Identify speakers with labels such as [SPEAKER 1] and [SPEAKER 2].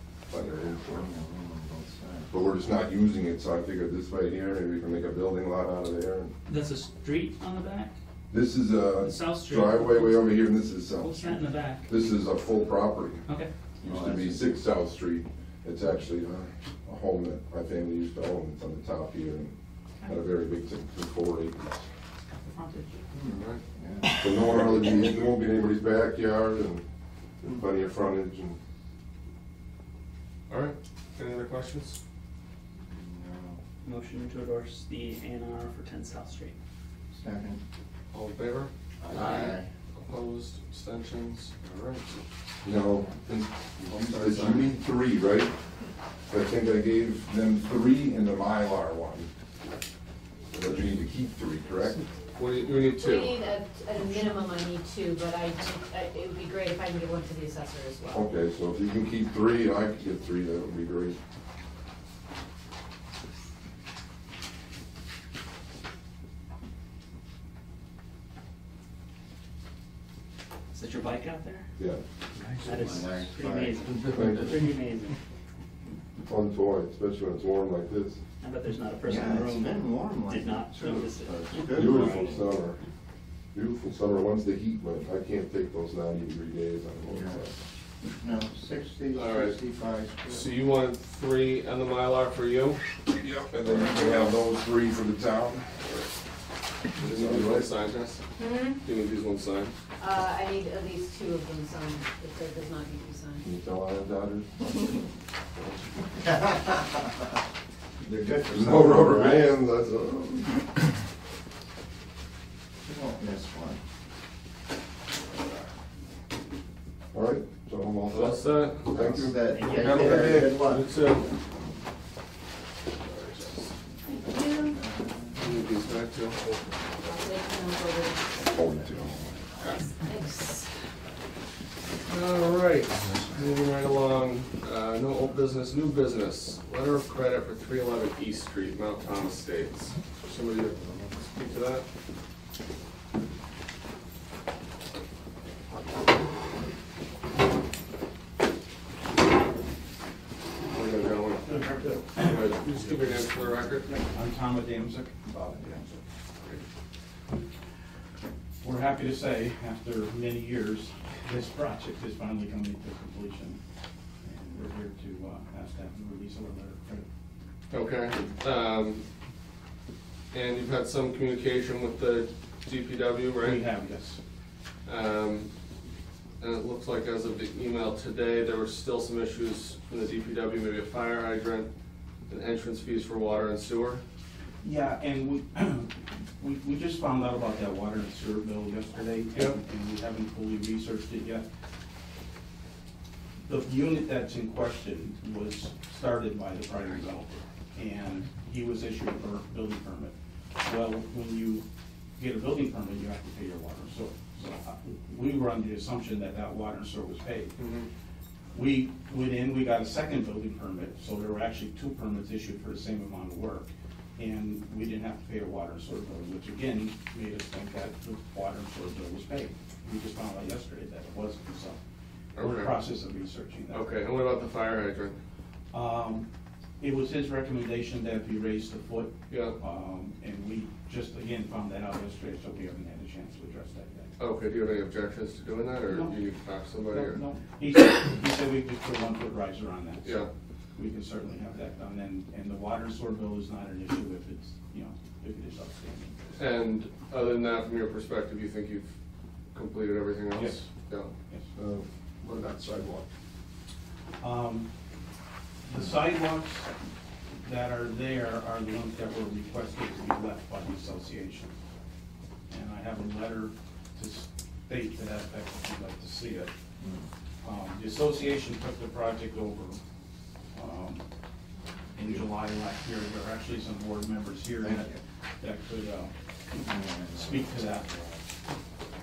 [SPEAKER 1] But there is, but we're just not using it, so I figured this way here, maybe we can make a building lot out of there.
[SPEAKER 2] That's a street on the back?
[SPEAKER 1] This is
[SPEAKER 2] The
[SPEAKER 1] a
[SPEAKER 2] South Street?
[SPEAKER 1] Uh, driveway way over here, and this is South
[SPEAKER 2] What's that in
[SPEAKER 1] Street.
[SPEAKER 2] the back?
[SPEAKER 1] This is a full property.
[SPEAKER 2] Okay,
[SPEAKER 1] Used
[SPEAKER 3] Oh,
[SPEAKER 1] to be Six South Street. It's actually a, a home that my family used to own. It's on the top here and had a very big, thing, four acres.
[SPEAKER 2] frontage.
[SPEAKER 1] So no one really, be- it won't be in anybody's backyard and there's plenty of frontage and.
[SPEAKER 4] All right, any other questions?
[SPEAKER 2] Motion to endorse the A and R for ten South Street.
[SPEAKER 3] Second.
[SPEAKER 4] All in favor?
[SPEAKER 3] Aye.
[SPEAKER 4] Opposed, abstentions, all right.
[SPEAKER 1] No, and you you need three, right? I think I gave them three and the Mylar one. But you need to keep three, correct?
[SPEAKER 4] What do you, we need
[SPEAKER 5] We
[SPEAKER 4] two?
[SPEAKER 5] need, at, at a minimum, I need two, but I, I- it would be great if I can get one to the assessor as well.
[SPEAKER 1] Okay, so if you can keep three, and I can get three, that would be great.
[SPEAKER 2] Is that your bike out there?
[SPEAKER 1] Yeah,
[SPEAKER 2] That is
[SPEAKER 3] Nice.
[SPEAKER 2] pretty amazing, pretty amazing.
[SPEAKER 1] fun toy, especially when it's warm like this.
[SPEAKER 2] I bet there's not a person in
[SPEAKER 3] Yeah,
[SPEAKER 2] the
[SPEAKER 3] it's
[SPEAKER 2] room
[SPEAKER 3] been warm
[SPEAKER 2] that
[SPEAKER 3] like
[SPEAKER 2] did
[SPEAKER 3] that
[SPEAKER 2] not
[SPEAKER 3] too.
[SPEAKER 2] notice it.
[SPEAKER 3] It's good.
[SPEAKER 1] Beautiful summer, beautiful summer, once the heat went, I can't take those ninety degree days, I'm
[SPEAKER 3] Yeah.
[SPEAKER 1] over
[SPEAKER 3] No, sixty,
[SPEAKER 4] All right.
[SPEAKER 3] sixty-five.
[SPEAKER 4] So you want three and the Mylar for you?
[SPEAKER 1] it. Yep. And then you can have those three for the town.
[SPEAKER 4] These are the one sign, Jess?
[SPEAKER 5] Hmm?
[SPEAKER 4] Do you need these one sign?
[SPEAKER 5] Uh, I need at least two of them signed, if there does not need to be signed.
[SPEAKER 1] Can you tell I have daughters?
[SPEAKER 3] They're good for
[SPEAKER 1] There's no rubber
[SPEAKER 3] something, right?
[SPEAKER 1] bands, that's all.
[SPEAKER 3] You won't miss one.
[SPEAKER 1] All right, so I'm all set.
[SPEAKER 4] What's that?
[SPEAKER 1] Thank you.
[SPEAKER 3] That,
[SPEAKER 2] Thank you.
[SPEAKER 3] that,
[SPEAKER 4] Have a good day.
[SPEAKER 3] good luck.
[SPEAKER 4] You too. All right, Jess. You need these back too?
[SPEAKER 5] I'll take them over.
[SPEAKER 1] Hold it to
[SPEAKER 5] Thanks.
[SPEAKER 4] All right, moving right along, uh, no old business, new business, letter of credit for three eleven East Street, Mount Thomas Estates. Somebody speak to that? Where you going? Good. Can you Just give your name for the record.
[SPEAKER 6] I'm Tom Adamczyk, Bob Adamczyk. We're happy to say, after many years, this project is finally coming to completion. And we're here to uh, ask staff to release a letter of credit.
[SPEAKER 4] Okay, um, and you've had some communication with the DPW, right?
[SPEAKER 6] We have, yes.
[SPEAKER 4] Um, And it looks like as of the email today, there were still some issues in the DPW, maybe a fire hydrant and entrance fees for water and sewer.
[SPEAKER 6] Yeah, and we, we, we just found out about that water and sewer bill yesterday. and-
[SPEAKER 4] Yep.
[SPEAKER 6] And we haven't fully researched it yet. The unit that's in question was started by the prior developer, and he was issued a per- building permit. Well, when you get a building permit, you have to pay your water and sewer. So uh, we were under the assumption that that water and sewer was paid.
[SPEAKER 4] Hmm.
[SPEAKER 6] We went in, we got a second building permit, so there were actually two permits issued for the same amount of work. And we didn't have to pay a water and sewer bill, which again made us think that the water and sewer bill was paid. We just found out yesterday that it wasn't, so we're in
[SPEAKER 4] Okay.
[SPEAKER 6] the process of researching that.
[SPEAKER 4] Okay, and what about the fire hydrant?
[SPEAKER 6] Um, it was his recommendation that we raise the foot.
[SPEAKER 4] Yeah.
[SPEAKER 6] Um, and we just again found that out yesterday, so we haven't had a chance to address that yet.
[SPEAKER 4] Okay, do you have any objections to doing that, or
[SPEAKER 6] No.
[SPEAKER 4] do you need to talk to somebody?
[SPEAKER 6] No,
[SPEAKER 4] or-
[SPEAKER 6] no. He said, he said we could put one foot riser on that. so
[SPEAKER 4] Yeah.
[SPEAKER 6] We can certainly have that done, and, and the water and sewer bill is not an issue if it's, you know, if it is outstanding.
[SPEAKER 4] And other than that, from your perspective, you think you've completed everything else?
[SPEAKER 6] Yes.
[SPEAKER 4] Yeah.
[SPEAKER 6] Yes.
[SPEAKER 1] What about sidewalk?
[SPEAKER 6] Um, The sidewalks that are there are the ones that were requested to be left by the association. And I have a letter to state to that effect if you'd like to see it. Um, The association took the project over um, in July last year. There are actually some board members here that that could uh, speak to that.